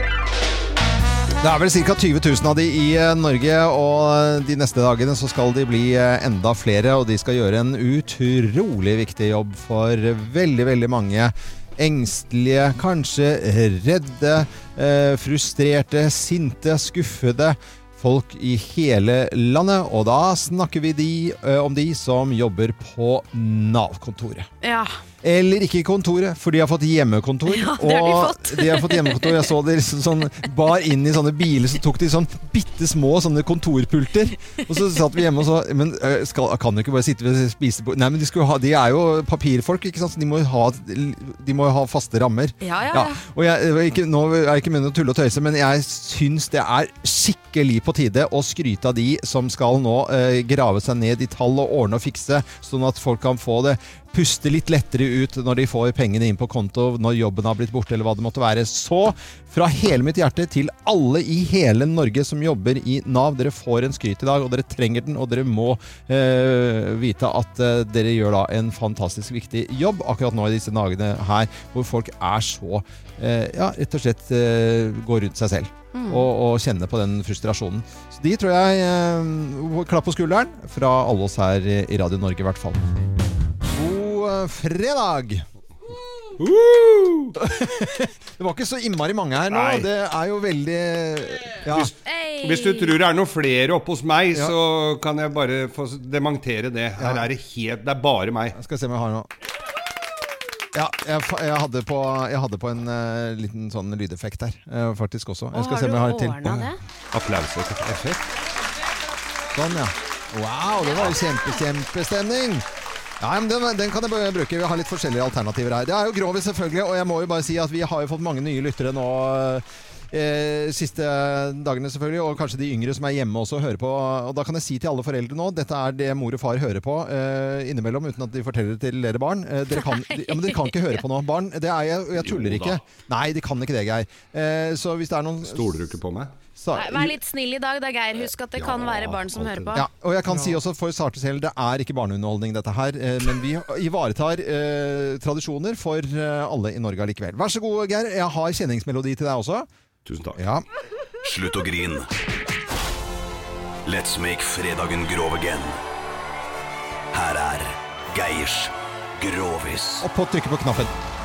Det er vel ca. 20 000 av de i eh, Norge, og eh, de neste dagene så skal de bli eh, enda flere, og de skal gjøre en utrolig viktig jobb for veldig, veldig mange engstelige, kanskje redde, eh, frustrerte, sinte, skuffede folk i hele landet. Og da snakker vi de, eh, om de som jobber på Nav-kontoret. Ja. Eller ikke i kontoret, for de har fått hjemmekontor. Ja, det har de og fått. de har fått hjemmekontor. Jeg så de liksom sånn bar inn i sånne biler, så tok de sånn bitte små sånne kontorpulter. Og så satt vi hjemme og så Men øh, skal, kan du ikke bare sitte ved spisebordet Nei, men de, skulle ha, de er jo papirfolk, ikke sant, så de må jo ha, de må jo ha faste rammer. Ja, ja, ja. Og jeg, øh, ikke, nå er jeg ikke munnen å tulle og tøyse, men jeg syns det er skikkelig på tide å skryte av de som skal nå øh, grave seg ned i tall og ordne og fikse, sånn at folk kan få det puste litt lettere ut når de får pengene inn på konto, når jobben har blitt borte, eller hva det måtte være. Så fra hele mitt hjerte til alle i hele Norge som jobber i Nav, dere får en skryt i dag, og dere trenger den, og dere må eh, vite at eh, dere gjør da en fantastisk viktig jobb akkurat nå i disse dagene her, hvor folk er så eh, ja, rett og slett eh, går rundt seg selv. Og, og kjenne på den frustrasjonen. Så de tror jeg eh, Klapp på skulderen fra alle oss her i Radio Norge, i hvert fall. God eh, fredag! det var ikke så innmari mange her nå. Nei. Det er jo veldig ja. Hvis du tror det er noen flere oppe hos meg, så kan jeg bare få s- dementere det. Her Ja. er det helt Det er bare meg. Jeg skal se om jeg har noe. Ja, jeg, fa- jeg, hadde på, jeg hadde på en eh, liten sånn lydeffekt her, eh, faktisk også. Jeg skal se om jeg har til. Applaus. Effekt. Sånn, ja. Wow, det var jo kjempe, kjempestemning! Ja, men den, den kan jeg bare bruke. Vi har litt forskjellige alternativer her. Det er jo Grovis, selvfølgelig, og jeg må jo bare si at vi har jo fått mange nye lyttere nå. Eh, siste dagene selvfølgelig Og kanskje de yngre som er hjemme også hører på Og da kan jeg si til alle foreldre nå Dette er det mor og far hører på eh, Innimellom uten at de forteller det til dere barn eh, dere, kan, ja, men dere kan ikke høre på nå Barn, det er jeg, og jeg Jo da. tuller ikke Nei, de kan ikke det, Geir eh, Så hvis det er noen Stoler du ikke på meg? Sa- Nei, Vær litt snill i dag da, Geir. Husk at det kan være barn som hører på. ja, og jeg kan si også for starters del, det er ikke barneunderholdning dette her, eh, men vi ivaretar eh, tradisjoner for eh, alle i Norge allikevel. Vær så god, Geir. Jeg har kjenningsmelodi til deg også. Tusen takk. Ja. Slutt å grine. Let's make fredagen grov again. Her er Geirs Grovis. Og på trykke på knappen.